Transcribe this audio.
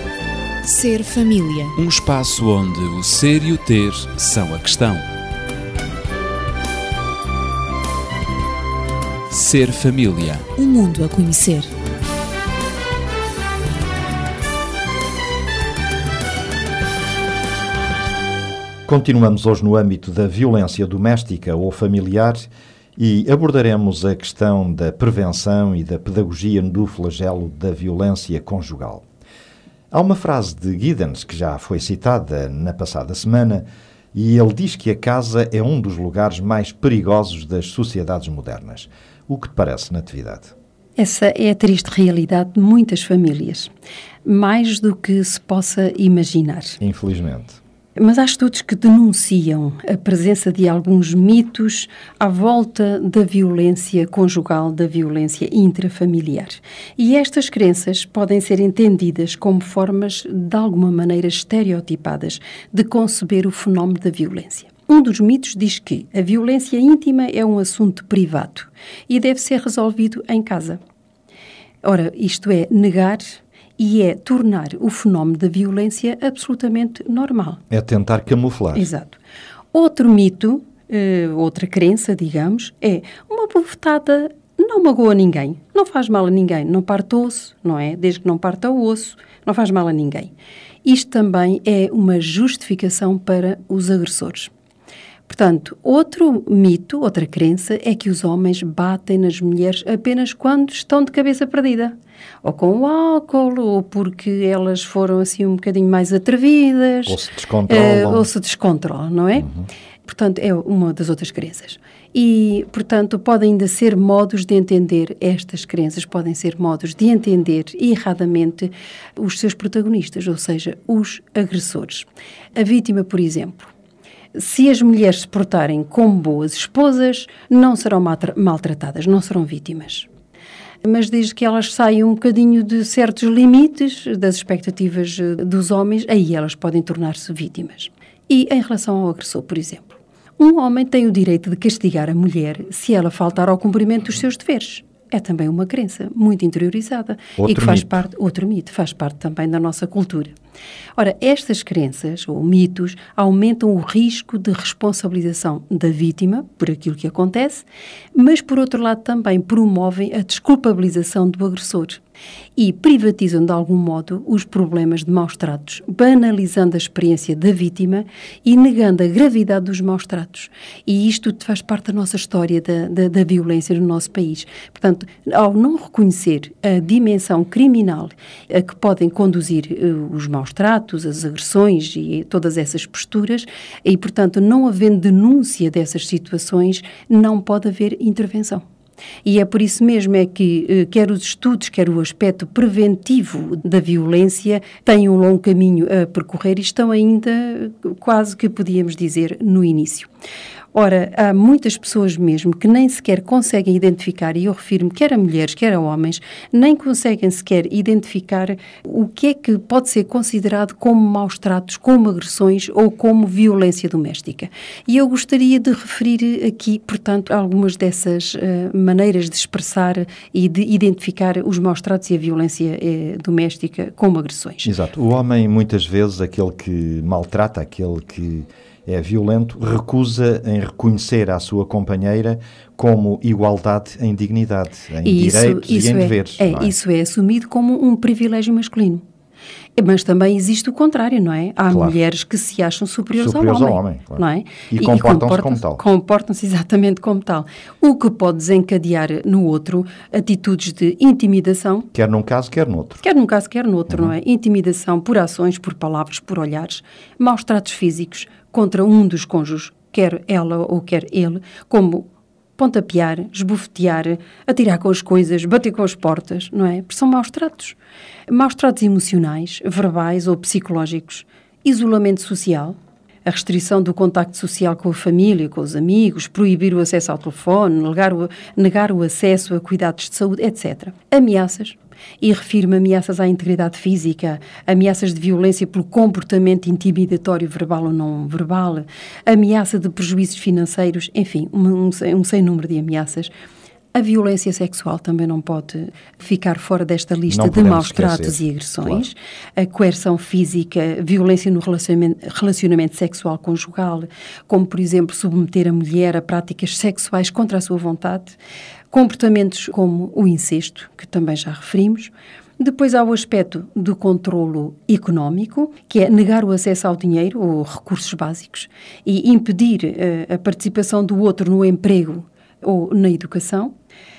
Ser família. Um espaço onde o ser e o ter são a questão. Ser família. Um mundo a conhecer. Continuamos hoje no âmbito da violência doméstica ou familiar e abordaremos a questão da prevenção e da pedagogia do flagelo da violência conjugal. Há uma frase de Giddens que já foi citada na passada semana e ele diz que a casa é um dos lugares mais perigosos das sociedades modernas. O que te parece, Natividade? Essa é a triste realidade de muitas famílias, mais do que se possa imaginar. Infelizmente. Mas há estudos que denunciam a presença de alguns mitos à volta da violência conjugal, da violência intrafamiliar. E estas crenças podem ser entendidas como formas, de alguma maneira, estereotipadas de conceber o fenómeno da violência. Um dos mitos diz que a violência íntima é um assunto privado e deve ser resolvido em casa. Ora, isto é negar e é tornar o fenómeno da violência absolutamente normal. É tentar camuflar. Exato. Outro mito, uh, outra crença, digamos, é uma bofetada não magoa ninguém, não faz mal a ninguém, não parte osso, não é? Desde que não parta o osso, não faz mal a ninguém. Isto também é uma justificação para os agressores. Portanto, outro mito, outra crença, é que os homens batem nas mulheres apenas quando estão de cabeça perdida. Ou com o álcool, ou porque elas foram assim um bocadinho mais atrevidas. Ou se descontrolam. Uh, ou se descontrolam, não é? Uhum. Portanto, é uma das outras crenças. E, portanto, podem ainda ser modos de entender estas crenças, podem ser modos de entender erradamente os seus protagonistas, ou seja, os agressores. A vítima, por exemplo, se as mulheres se portarem como boas esposas, não serão maltratadas, não serão vítimas. Mas desde que elas saiam um bocadinho de certos limites das expectativas eh, dos homens, aí elas podem tornar-se vítimas. E em relação ao agressor, por exemplo, um homem tem o direito de castigar a mulher se ela faltar ao cumprimento dos seus deveres é também uma crença muito interiorizada outro e que faz mito. parte outro mito faz parte também da nossa cultura. Ora, estas crenças ou mitos aumentam o risco de responsabilização da vítima por aquilo que acontece, mas por outro lado também promovem a desculpabilização do agressor e privatizam de algum modo os problemas de maus tratos, banalizando a experiência da vítima e negando a gravidade dos maus tratos. E isto faz parte da nossa história da, da, da violência no nosso país. Portanto, ao não reconhecer a dimensão criminal a que podem conduzir uh, os maus tratos, as agressões e todas essas posturas, e portanto, não havendo denúncia dessas situações, não pode haver intervenção. E é por isso mesmo é que eh, quer os estudos, quer o aspecto preventivo da violência têm um longo caminho a percorrer e estão ainda quase que podíamos dizer no início. Ora, há muitas pessoas mesmo que nem sequer conseguem identificar, e eu refiro-me quer a mulheres, quer a homens, nem conseguem sequer identificar o que é que pode ser considerado como maus tratos, como agressões ou como violência doméstica. E eu gostaria de referir aqui, portanto, algumas dessas uh, maneiras de expressar e de identificar os maus tratos e a violência uh, doméstica como agressões. Exato. O homem, muitas vezes, aquele que maltrata, aquele que é violento, recusa em reconhecer a sua companheira como igualdade em dignidade, em isso, direitos isso e em é, deveres. É, é, Isso é assumido como um privilégio masculino. Mas também existe o contrário, não é? Há claro. mulheres que se acham superiores, superiores ao homem, ao homem claro. não é? E, e comportam-se como tal. Comportam-se exatamente como tal. O que pode desencadear no outro atitudes de intimidação. Quer num caso, quer no outro. Quer num caso, quer no outro, uhum. não é? Intimidação por ações, por palavras, por olhares, maus tratos físicos contra um dos cônjuges, quer ela ou quer ele, como pontapear, esbofetear, atirar com as coisas, bater com as portas, não é? Porque são maus tratos. Maus tratos emocionais, verbais ou psicológicos, isolamento social, a restrição do contacto social com a família, com os amigos, proibir o acesso ao telefone, negar o, negar o acesso a cuidados de saúde, etc. Ameaças, e refiro-me ameaças à integridade física, ameaças de violência pelo comportamento intimidatório verbal ou não verbal, ameaça de prejuízos financeiros, enfim, um, um sem número de ameaças A violência sexual também não pode ficar fora desta lista de maus tratos esquecer, e agressões. A coerção física, violência no relacionamento, relacionamento sexual conjugal, como, por exemplo, submeter a mulher a práticas sexuais contra a sua vontade. Comportamentos como o incesto, que também já referimos. Depois há o aspecto do controlo económico, que é negar o acesso ao dinheiro ou recursos básicos e impedir eh, a participação do outro no emprego ou na educação.